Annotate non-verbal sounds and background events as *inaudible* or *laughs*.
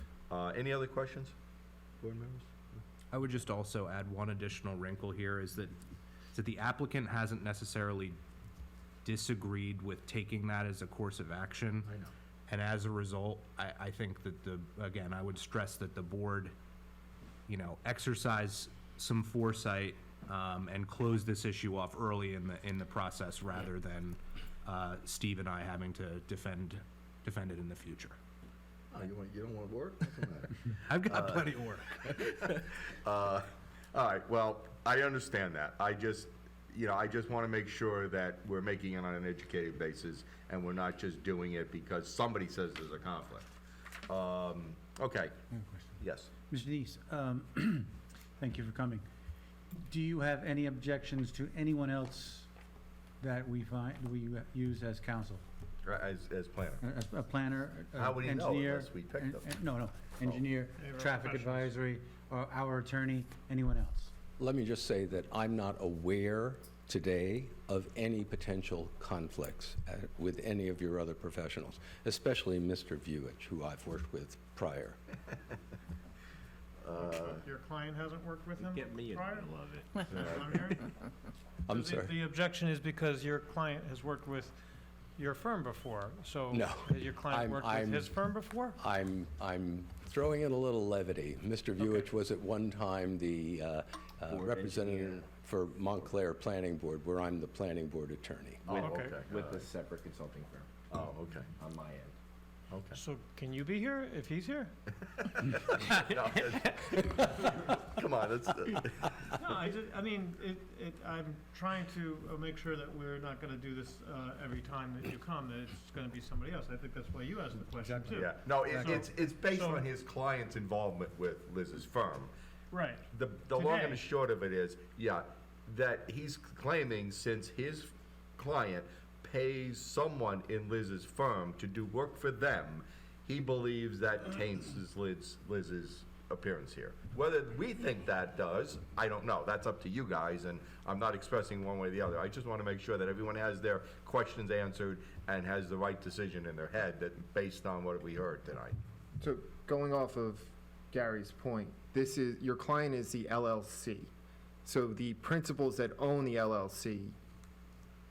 Uh, Any other questions, board members? I would just also add one additional wrinkle here is that, is that the applicant hasn't necessarily disagreed with taking that as a course of action. I know. And as a result, I, I think that the, again, I would stress that the board, you know, exercise some foresight, um, and close this issue off early in the, in the process rather than, uh, Steve and I having to defend, defend it in the future. Oh, you want, you don't want to work? I've got plenty of work. Uh, *laughs* All right, well, I understand that. I just, you know, I just want to make sure that we're making it on an educated basis and we're not just doing it because somebody says there's a conflict. Um, Okay. Yes. Mr. Denise, um, *clears throat* thank you for coming. Do you have any objections to anyone else that we find, we use as counsel? As, as planner. A- A planner, a How would he know engineer? unless we picked Oh. en- them? en- No, no, engineer, traffic advisory, or our attorney, anyone else? Let me just say that I'm not aware today of any potential conflicts uh, with any of your other professionals, especially Mr. Vuich, who I've worked with prior. Your client hasn't worked with him Get me in, I prior? love it. Is that what I'm hearing? I'm The- sorry. The objection is because your client has worked with your firm before, so. No. Has your client I'm- worked with I'm- his firm before? I'm, I'm throwing in a little levity. Mr. Vuich was at one time the uh, uh, representative for Montclair Planning Board, where I'm the planning board attorney. Oh, With- okay. With a separate consulting firm Oh, okay, on my end. okay. So can you be here if he's here? *laughs* No, that's- *laughs* Come on, that's, No, I just, I mean, it, it, I'm trying to uh, make sure that we're not gonna do this, uh, every time that you come, that it's gonna be somebody else. I think that's why you asked the question too. yeah. No, it- it's, it's based So- on his client's involvement with Liz's firm. Right. The, the long Today. and the short of it is, yeah, that he's claiming since his client pays someone in Liz's firm to do work for them, he believes that taints his Liz, Liz's appearance here. Whether we think that does, I don't know. That's up to you guys, and I'm not expressing one way or the other. I just want to make sure that everyone has their questions answered and has the right decision in their head that, based on what we heard tonight. So going off of Gary's point, this is, your client is the LLC. So the principals that own the LLC,